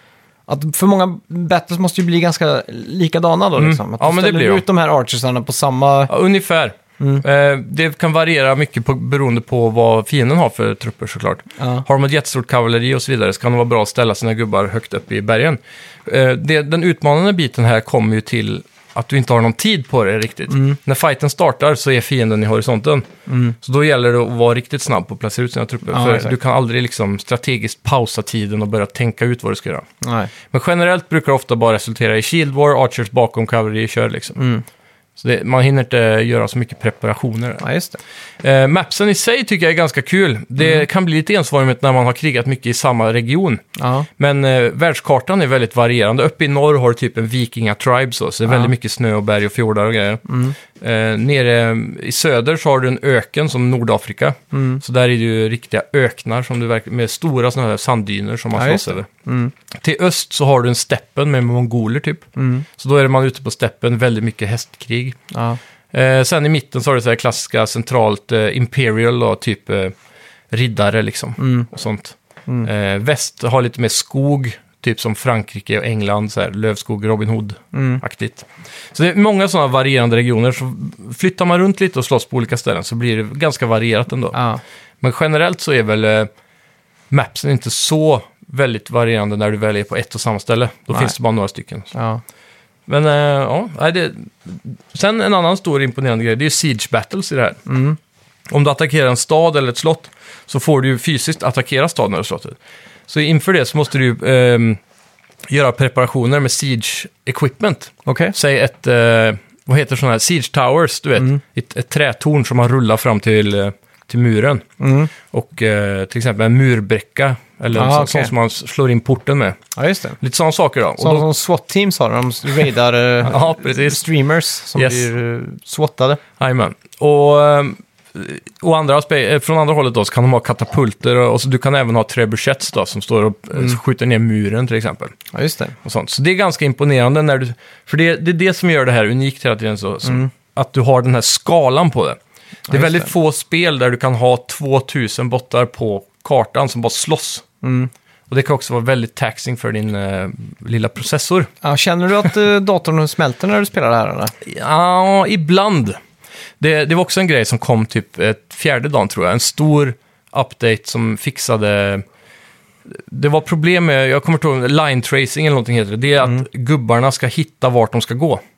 att för många battles måste ju bli ganska likadana då liksom. Att Mm. Ja, du men det ställer blir de. ut de här archersarna på samma... Ja, ungefär. Eh, det kan variera mycket på, beroende på vad fienden har för trupper såklart. Ja. Har de ett jättestort kavalleri och så vidare så kan det vara bra att ställa sina gubbar högt upp i bergen. Eh, det, den utmanande biten här kommer ju till att du inte har någon tid på det riktigt. Mm. När fighten startar så är fienden i horisonten. Så då gäller det att vara riktigt snabb på att placera ut sina trupper. Ja, för exakt. du kan aldrig liksom strategiskt pausa tiden och börja tänka ut vad du ska göra. Nej. Men generellt brukar det ofta bara resultera i Shield War, Archers bakom kavalleri kör liksom. Så det, man hinner inte göra så mycket preparationer. där. Ja, just det. Eh, mapsen i sig tycker jag är ganska kul. Det kan bli lite ensvarigt när man har krigat mycket i samma region. Ja. Men eh, världskartan är väldigt varierande. Uppe i norr har du typ en vikingatribe så, så Ja. det är Mm. väldigt mycket snö och berg och fjordar och grejer. Eh, nere i söder så har du en öken som Nordafrika. Mm. Så där är det ju riktiga öknar som du verkar, med stora såna här sanddyner som man Ja, slåss just det. Mm. över. Till öst så har du en steppen med mongoler typ. Så då är man ute på steppen, väldigt mycket hästkrig. Ja. Eh, sen i mitten så har du så här klassiska centralt eh, Imperial då, typ eh, riddare liksom. Mm. Och sånt. Eh, väst har lite mer skog, typ som Frankrike och England, så här, lövskog, Robin Mm. Hood-aktigt. Så det är många sådana varierande regioner. Så flyttar man runt lite och slåss på olika ställen så blir det ganska varierat ändå. Ja. Men generellt så är väl eh, mapsen inte så väldigt varierande när du väl är på ett och samma ställe. Då Nej. finns det bara några stycken. Ja. Men eh, ja, nej, det... sen en annan stor imponerande grej, det är ju Siege Battles i det här. Mm. Om du attackerar en stad eller ett slott så får du ju fysiskt attackera staden eller slottet. Så inför det så måste du ju ehm, göra preparationer med Siege Equipment. Okej. Säg ett, eh, vad heter sådana här, Siege Towers, du vet. Mm. Ett, ett trätorn som man rullar fram till, eh, till muren. Mm. Och eh, till exempel en murbräcka, eller Ah, så, okej. sånt som man slår in porten med. Ja, just det. Lite sådana saker då. Och Som, då- som SWAT-teams har, de raidar eh, Ja, precis. streamers som Yes. blir eh, SWATade. Jajamän. Och, ehm, och andra aspe- eh, från andra hållet då så kan de ha katapulter och och så du kan även ha trebuchets då som står och Mm. eh, skjuter ner muren till exempel. Ja, just det. Och sånt. Så det är ganska imponerande när du... För det, det är det som gör det här unikt hela tiden, så, så, att du har den här skalan på det. Det är Mm. just väldigt det. få spel där du kan ha 2000 bottar på kartan som bara slåss. Mm. Och det kan också vara väldigt taxing för din eh, lilla processor. Ja, känner du att eh, datorn smälter när du spelar det här? Eller? Ja, ibland. Det, det var också en grej som kom typ ett fjärde dagen tror jag. En stor update som fixade... Det var problem med, jag kommer inte ihåg, line tracing eller någonting heter det. Det är att gubbarna ska hitta vart de ska gå.